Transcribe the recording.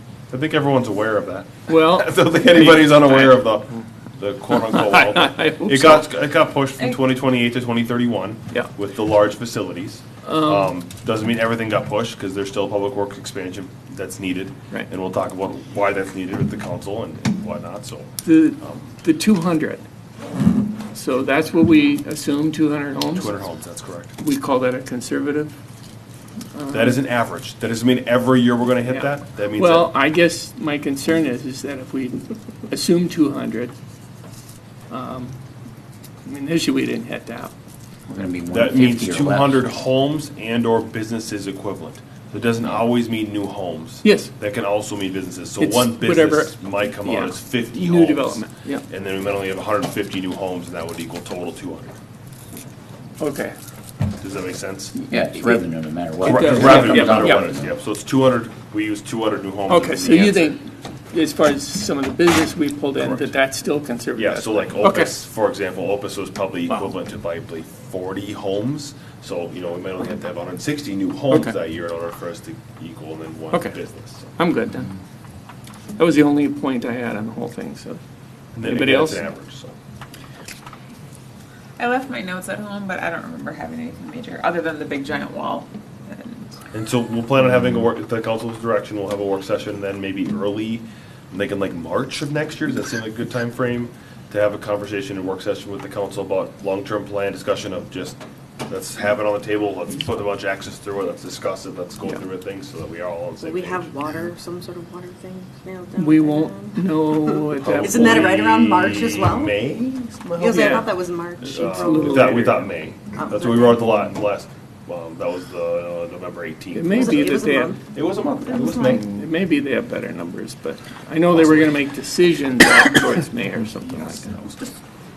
I think everyone's aware of that. Well, I don't think anybody's unaware of the, the quote unquote wall. but I hope It so. got, it got pushed from twenty twenty-eight to twenty thirty-one. Yeah. With the large facilities. Um, doesn't mean everything got pushed, because there's still public works expansion that's needed. Right. And we'll talk about why that's needed with the council and and whatnot, so. the, the 200. So that's what we assume, 200 homes? Two hundred homes, that's correct. We call that a conservative? That is an average. That doesn't mean every year we're gonna hit Yeah. that. That means Well, that I guess my concern is, is that if we assume 200, um, I mean, this year we didn't hit that. We're gonna be that 150 means or less. two hundred homes and/or businesses equivalent. So It doesn't always mean new homes. Yes. That can also mean businesses. So It's one whatever- business might come yeah. out as fifty New homes. development, yeah. And then we might only have hundred and fifty new homes, and that would equal total two hundred. Okay. Does that make sense? Yeah, it's revenue, no matter what. It does. It Revenue, comes no matter out yeah. what it of is. it. Yep, so it's two hundred, we use two hundred new homes. Okay, as so the you answer. think, as far as some of the business we pulled in, that Correct. that's still conservative? Yeah, so like Okay. Opus, for example, Opus was probably Wow. equivalent to probably forty homes. So, you know, we might only have to have hundred and sixty new homes Okay. that year in order for us to equal and then one Okay. business. so. I'm good then. That was the only point I had on the whole thing, so. And then Anybody again, it's else? Average, so. I left my notes at home, but I don't remember having anything major, other than the big giant wall. And And so we'll plan on having a work, at the council's direction, we'll have a work session, and then maybe early, I'm thinking like March of next year, does that seem like a good time frame To have a conversation and work session with the council about long-term plan, discussion of just, let's have it on the table, let's put a bunch of axes through it, let's discuss it, let's go Yeah. through it, things, so that we are all on the Do same we page. have water, some sort of water thing nailed down? We right won't now? know at that Oh. Isn't that point. right around March as well? May? Because I Yeah. thought that was March, Uh, April. We thought, we thought May, Oh. that's what we wrote the lot, the last, um, that was the uh, November eighteenth. It may Was be it- it that was a they have, month? It was a month, it was was a May. month. it may be they have better numbers, but I know they were gonna make decisions towards May or something like that.